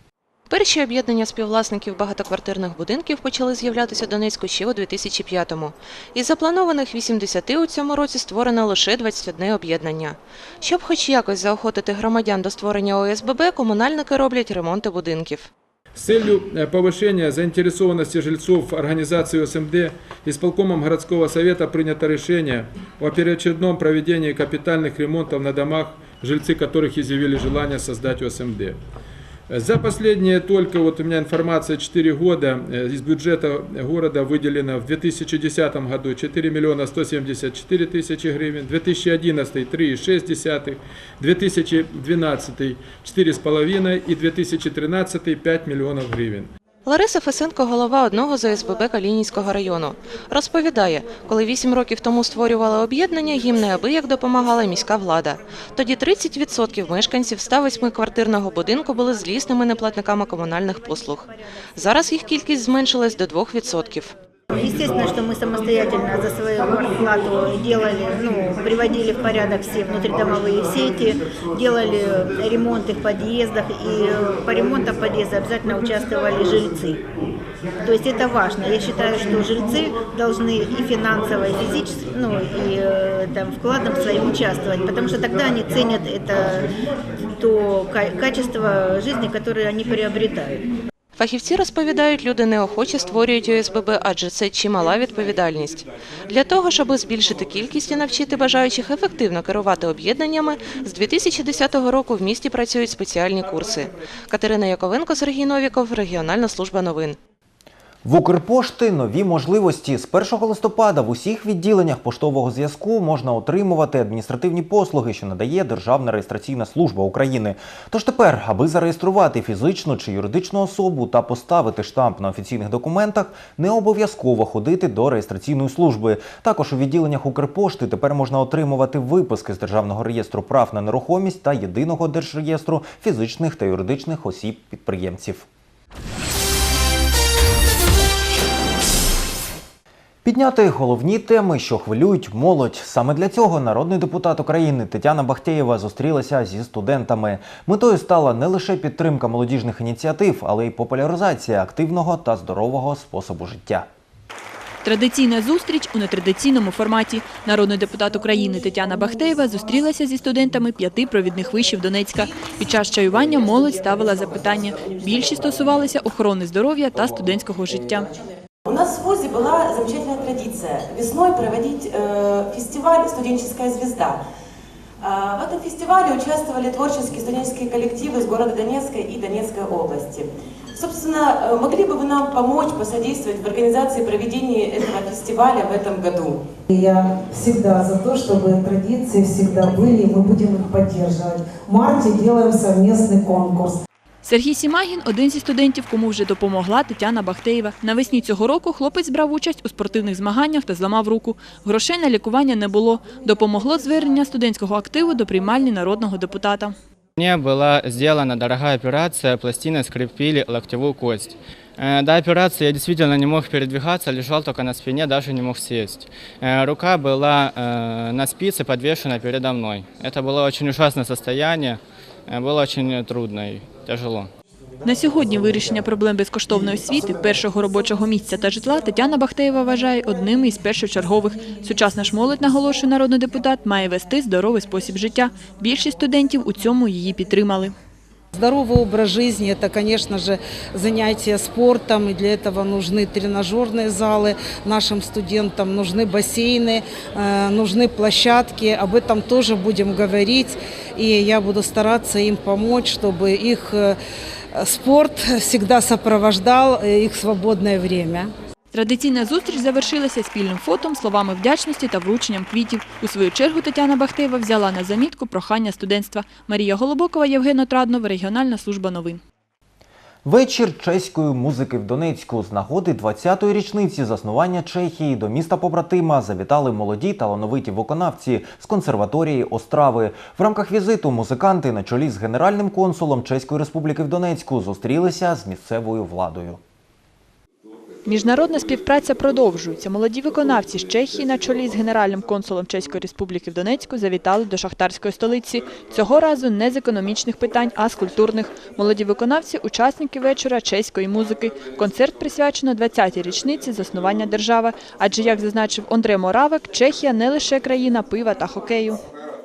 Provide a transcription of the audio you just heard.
Перші об'єднання співвласників багатоквартирних будинків почали з'являтися Донецьку ще у 2005-му. Із запланованих 80 у цьому році створено лише 21 об'єднання. Щоб хоч якось заохотити громадян до створення ОСББ, комунальники роблять ремонти будинків. С целью повышения заинтересованности жильцов организации СМД исполкомом городского совета принято решение о переочередном проведении капитальных ремонтов на домах, жильцы которых изъявили желание создать ОСМД. За последние только, вот у меня информация, 4 года э, из бюджета города выделено в 2010 году 4 миллиона 174 тысячи гривен, 2011 3,6, 2012 4,5 и 2013 5 миллионов гривен. Лариса Фесенко – голова одного з ОСББ Калінінського району. Розповідає, коли вісім років тому створювали об'єднання, їм неабияк допомагала міська влада. Тоді 30% мешканців 108-квартирного будинку були злісними неплатниками комунальних послуг. Зараз їх кількість зменшилась до 2%. Естественно, что мы самостоятельно за свою плату делали, ну, приводили в порядок все внутридомовые сети, делали ремонт в подъездах, и по ремонтам подъезда обязательно участвовали жильцы. То есть это важно. Я считаю, что жильцы должны и финансово, и физически, ну, и э, там, вкладом своим участвовать, потому что тогда они ценят это то ка- качество жизни, которое они приобретают. Фахівці розповідають, люди неохоче створюють ОСББ, адже це чимала відповідальність. Для того, щоб збільшити кількість і навчити бажаючих ефективно керувати об'єднаннями, з 2010 року в місті працюють спеціальні курси. Катерина Яковенко, Сергій Новіков, Регіональна служба новин. В Укрпошти нові можливості. З 1 листопада в усіх відділеннях поштового зв'язку можна отримувати адміністративні послуги, що надає Державна реєстраційна служба України. Тож тепер, аби зареєструвати фізичну чи юридичну особу та поставити штамп на офіційних документах, не обов'язково ходити до реєстраційної служби. Також у відділеннях Укрпошти тепер можна отримувати виписки з Державного реєстру прав на нерухомість та єдиного держреєстру фізичних та юридичних осіб підприємців. Підняти головні теми, що хвилюють молодь. Саме для цього народний депутат України Тетяна Бахтеєва зустрілася зі студентами. Метою стала не лише підтримка молодіжних ініціатив, але й популяризація активного та здорового способу життя. Традиційна зустріч у нетрадиційному форматі. Народний депутат України Тетяна Бахтеєва зустрілася зі студентами п'яти провідних вишів Донецька. Під час чаювання молодь ставила запитання. Більшість стосувалися охорони здоров'я та студентського життя. У нас в ВУЗе была замечательная традиция весной проводить э, фестиваль «Студенческая звезда». А, в этом фестивале участвовали творческие студенческие коллективы из города Донецка и Донецкой области. Собственно, э, могли бы вы нам помочь, посодействовать в организации проведения этого фестиваля в этом году? Я всегда за то, чтобы традиции всегда были, и мы будем их поддерживать. В марте делаем совместный конкурс. Сергій Сімагін один зі студентів, кому вже допомогла Тетяна Бахтеєва. Навесні цього року хлопець брав участь у спортивних змаганнях та зламав руку. Грошей на лікування не було. Допомогло звернення студентського активу до приймальні народного депутата. Мне була зроблена дорога операція. Пластини скрепили локтевую кость. Е, до операції я дійсно не мог передвигатися. лежал только на спині, даже не мог сісти. Е, рука була е, на спице подвешена передо мною. Це було очень ужасное состояние, було очень трудно тяжело. На сьогодні вирішення проблем безкоштовної освіти, першого робочого місця та житла Тетяна Бахтеєва вважає одним із першочергових. Сучасна ж молодь, наголошує народний депутат, має вести здоровий спосіб життя. Більшість студентів у цьому її підтримали. Здоровый образ жизни – это, конечно же, занятия спортом, и для этого нужны тренажерные залы нашим студентам, нужны бассейны, э, нужны площадки, об этом тоже будем говорить, и я буду стараться им помочь, чтобы их э, спорт всегда сопровождал э, их свободное время. Традиційна зустріч завершилася спільним фотом, словами вдячності та врученням квітів. У свою чергу Тетяна Бахтеєва взяла на замітку прохання студентства. Марія Голобокова, Євген Отраднов, Регіональна служба новин. Вечір чеської музики в Донецьку з нагоди 20-ї річниці заснування Чехії до міста побратима завітали молоді талановиті виконавці з консерваторії Острави. В рамках візиту музиканти на чолі з генеральним консулом Чеської Республіки в Донецьку зустрілися з місцевою владою. Міжнародна співпраця продовжується. Молоді виконавці з Чехії на чолі з генеральним консулом Чеської Республіки в Донецьку завітали до шахтарської столиці. Цього разу не з економічних питань, а з культурних. Молоді виконавці учасники вечора чеської музики. Концерт присвячено 20-й річниці заснування держави. Адже, як зазначив Ондре Моравик, Чехія не лише країна пива та хокею.